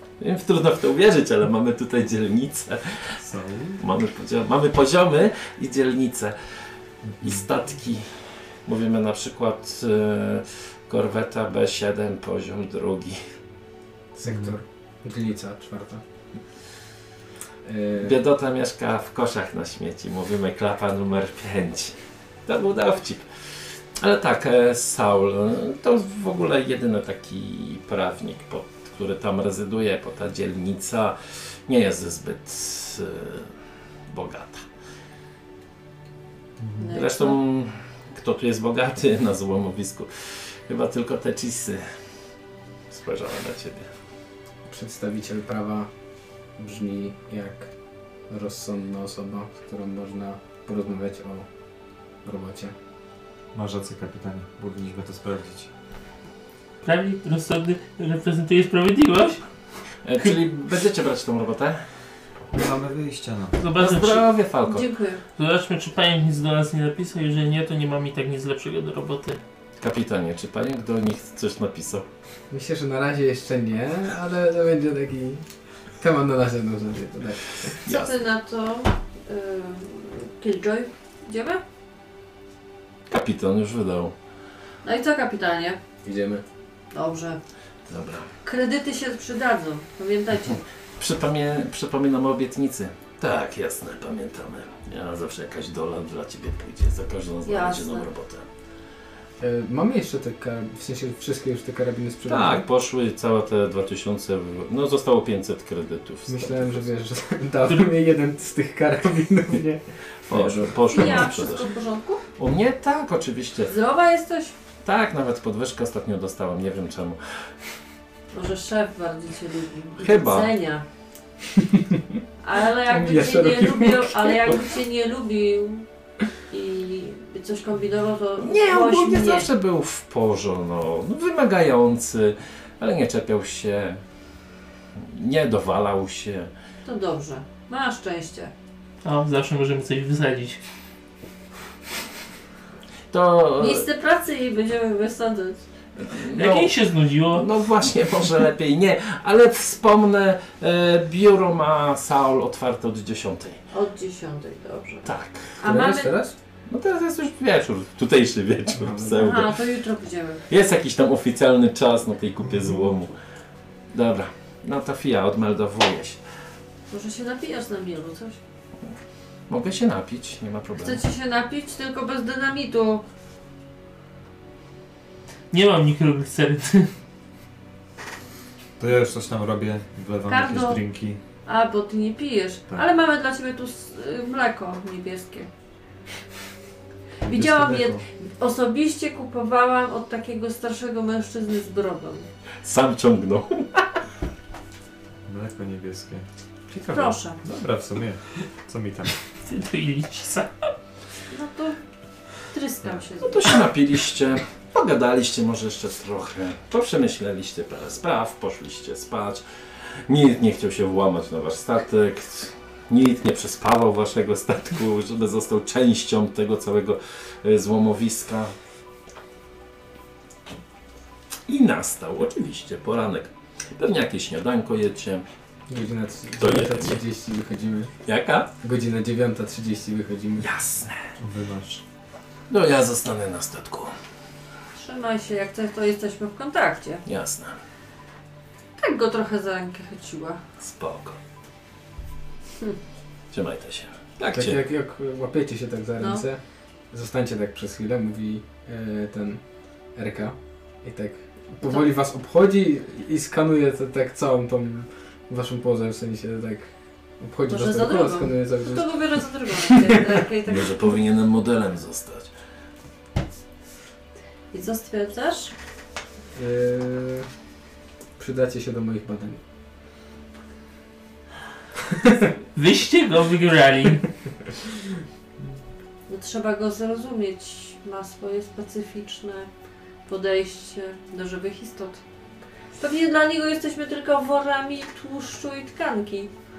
Wiem, Trudno w to uwierzyć, ale mamy tutaj dzielnicę. Są. Mamy, pozio- mamy poziomy i dzielnice i statki. Mówimy na przykład e, korweta B7, poziom drugi. Sektor. Mhm. Glica czwarta. E, Biedota mieszka w koszach na śmieci. Mówimy klapa numer 5. To był dowcip. Ale tak, e, Saul e, to w ogóle jedyny taki prawnik, pod, który tam rezyduje, bo ta dzielnica nie jest zbyt e, bogata. No i co? Zresztą, kto tu jest bogaty na złomowisku? Chyba tylko te cisy. Spojrzałem na ciebie. E, Przedstawiciel prawa brzmi jak rozsądna osoba, z którą można porozmawiać o robocie. Masz rację, kapitanie. Powinniśmy to sprawdzić. Prawnik rozsądny reprezentuje sprawiedliwość? E, czyli będziecie brać tą robotę? Nie mamy wyjścia, no. Na Zobaczmy, czy, zdrowie, Falko. Dziękuję. zobaczmy, czy pająk nic do nas nie napisał. Jeżeli nie, to nie mam i tak nic lepszego do roboty. Kapitanie, czy panie do nich coś napisał? Myślę, że na razie jeszcze nie, ale to będzie taki temat na następną sobie. To tak. Co Ty na to, yy, Killjoy? Idziemy? Kapitan już wydał. No i co, kapitanie? Idziemy. Dobrze. Dobra. Kredyty się przydadzą, pamiętajcie. Przypomie, przypominam o obietnicy. Tak, jasne, pamiętamy. Ja zawsze jakaś dola dla ciebie pójdzie za każdą znalezioną Jasne. robotę. E, mamy jeszcze te karabiny, w sensie wszystkie już te karabiny sprzedane? Tak, poszły całe te 2000, no zostało 500 kredytów. Myślałem, że wiesz, że dałem mi jeden z tych karabinów, nie? Poszły, poszły I ja, na sprzedaż. wszystko w porządku? U mnie tak, oczywiście. Zdrowa jesteś? Tak, nawet podwyżkę ostatnio dostałam, nie wiem czemu. Może szef bardziej cię lubi. i Chyba. Docenia. Ale jakby Ja cię nie szerokim lubił, ale jakby cię nie lubił i by coś kombinował, to Nie, głoś ogólnie mnie. zawsze był w porządku, no, no, wymagający, ale nie czepiał się, nie dowalał się. To dobrze. Masz szczęście. O, zawsze możemy coś wysadzić. To... Miejsce pracy i będziemy wysadzać. Jak jej się znudziło, No właśnie, może lepiej nie, ale wspomnę, e, biuro ma Saul otwarte od 10. Od dziesiątej, dobrze. Tak. A Teraz, mamy... teraz? No teraz jest już wieczór, tutejszy wieczór, pseudo. Aha, to jutro pójdziemy. Jest jakiś tam oficjalny czas na tej kupie złomu. Dobra, no to Fia, odmeldowuję się. Może się napijasz na mielu, coś? Tak. Mogę się napić, nie ma problemu. Chcecie się napić, tylko bez dynamitu. nie mam mikrogliceryny. To ja już coś tam robię, wlewam Kardo. jakieś drinki. A, bo ty nie pijesz. Tak. Ale mamy dla ciebie tu s- y, mleko niebieskie. Widziałam je, Dyskoteko. osobiście kupowałam od takiego starszego mężczyzny z brodą. Sam ciągnął. Mleko niebieskie. Ciekawe. Proszę. Dobra, w sumie. Co mi tam? Ty to idź No to tryskam się. No to się napiliście, pogadaliście może jeszcze trochę, poprzemyśleliście parę spraw, poszliście spać. Nikt nie chciał się włamać na wasz statek, nikt nie przespawał waszego statku, żeby został częścią tego całego e, złomowiska. I nastał oczywiście poranek. Pewnie jakieś śniadanko jecie. Godzina To nie. 9.30 wychodzimy. Jaka? Godzina 9.30 wychodzimy. Jasne. Wymasz. No ja zostanę na statku. Trzymaj się, jak chcesz, to jesteśmy w kontakcie. Jasne. Tak go trochę za rękę chyciła. Spoko. Hmm. Trzymajcie się. Tak, Tak cię. jak, jak łapiecie się tak za No. ręce, zostańcie tak przez chwilę, mówi e, ten RK i tak powoli was obchodzi i, i skanuje te, tak całą tą waszą pozę, w sensie tak obchodzi Może was za dookoła, drugą. skanuje za No to pobiorę za drugą. rękę i tak- Może powinienem modelem zostać. I co stwierdzasz? e, Przydacie się do moich badań. Wyście go wygrali. No, trzeba go zrozumieć. Ma swoje specyficzne podejście do żywych istot. Pewnie dla niego jesteśmy tylko worami tłuszczu i tkanki.